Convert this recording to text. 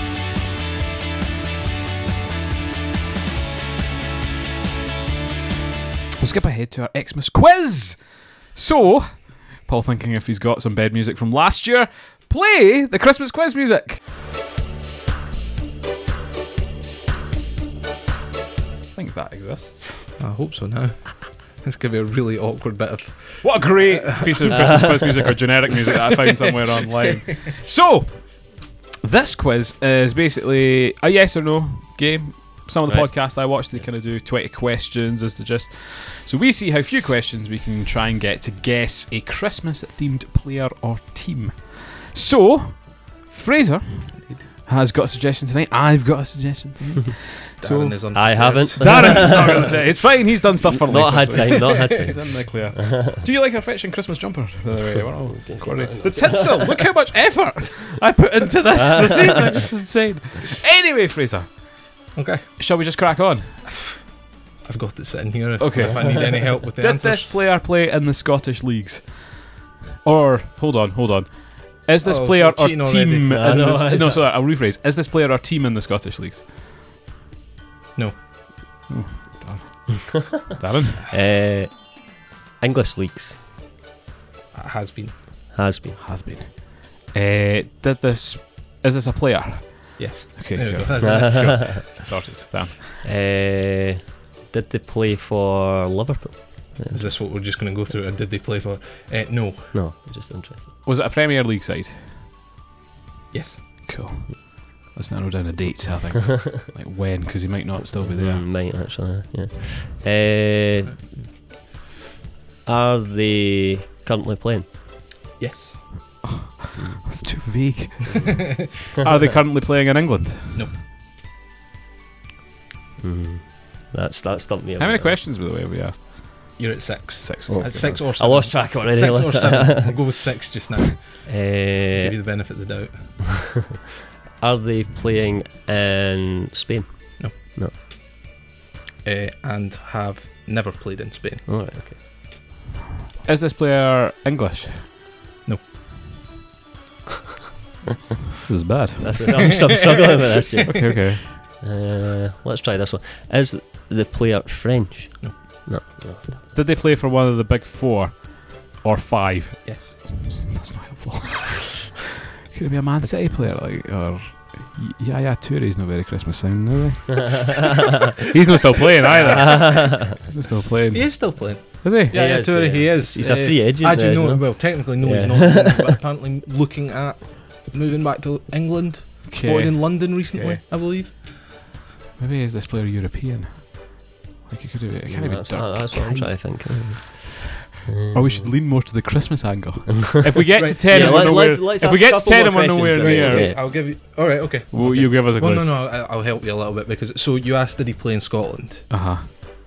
We'll skip ahead to our Xmas quiz. So, Paul thinking if he's got some bed music from last year, play the Christmas quiz music. I think that exists. I hope so now. It's going to be a really awkward bit of. What a great piece of Christmas quiz music or generic music that I found somewhere online. So, this quiz is basically a yes or no game. Some of the Right. podcasts I watch, they kind of do 20 questions as the gist. So, we see how few questions we can try and get to guess a Christmas themed player or team. So, Fraser has got a suggestion tonight. I've got a suggestion tonight. so, Darren is on. I haven't. Darren's not going to say It's fine, he's done stuff for later. Not had time. Not had He's time. in the clear. Do you like our fetching Christmas jumper? By the way, we're all quite- the tinsel. Look how much effort I put into this this evening. It's insane. Anyway, Fraser, Okay. shall we just crack on? I've got it sitting here. If, Okay. If I need any help with the Did this answers. player play in the Scottish leagues? Or hold on, hold on. Is this Oh, player or cheating team in already. I know, the, I No, know. sorry, I'll rephrase. Is this player or team in the Scottish leagues? No. Oh, darn. Darren Uh, English leagues It has been. has been. has been. Uh, did this? Is this a player? Yes. Okay, There we sure. go. That's it. Sure. Sorted. Damn. Uh, did they play for Liverpool? Is this what we're just going to go through? Or did they play for? Uh, no. No, I'm just interested. Was it a Premier League side? Yes. Cool. Let's narrow down a date, I think. like when, because he might not still be there. Mm, Might actually. Yeah. Uh, are they currently playing? Yes. That's too vague. Are they currently playing in England? Hmm. That's that stumped me. a How many bit. questions, by the way, have we asked? You're at six. Six. At six or I seven. lost track already. Six let's- or seven. I'll go with six just now. Give you Uh, the benefit of the doubt. are they playing in Spain? Uh, and have never played in Spain. All right. Okay. Is this player English? No. this is bad. That's it. I'm, I'm struggling with this. Yeah. Okay, okay. Uh, let's try this one. Is the player French? No. No. no. Did they play for one of the big four or five? Yes. That's not helpful. Could it be a Man City player, like, or yeah, yeah, Touré's not very Christmas sounding, are they? He's not still playing either. He's not still playing, He is still playing. is he? Yeah, yeah, is, Toure, yeah. he is. He's a free agent How do you there, know? isn't he? Well, technically, no, he's Yeah. not. but apparently, looking at moving back to England. Bought Okay. in London recently, Okay. I believe. Maybe is this player European? Like you could have, it can't even. that's, not- that's what I'm trying to think. of. Or we should lean more to the Christmas angle. if we get to Right. ten, Yeah, and let- we're nowhere. let's- let's if have we a get to couple ten, more and we're questions, nowhere I mean, near, yeah. I'll give you. All right, okay. will you give us a clue? Well, no, no, I- I'll help you a little bit because. So you asked, did he play in Scotland? Uh huh.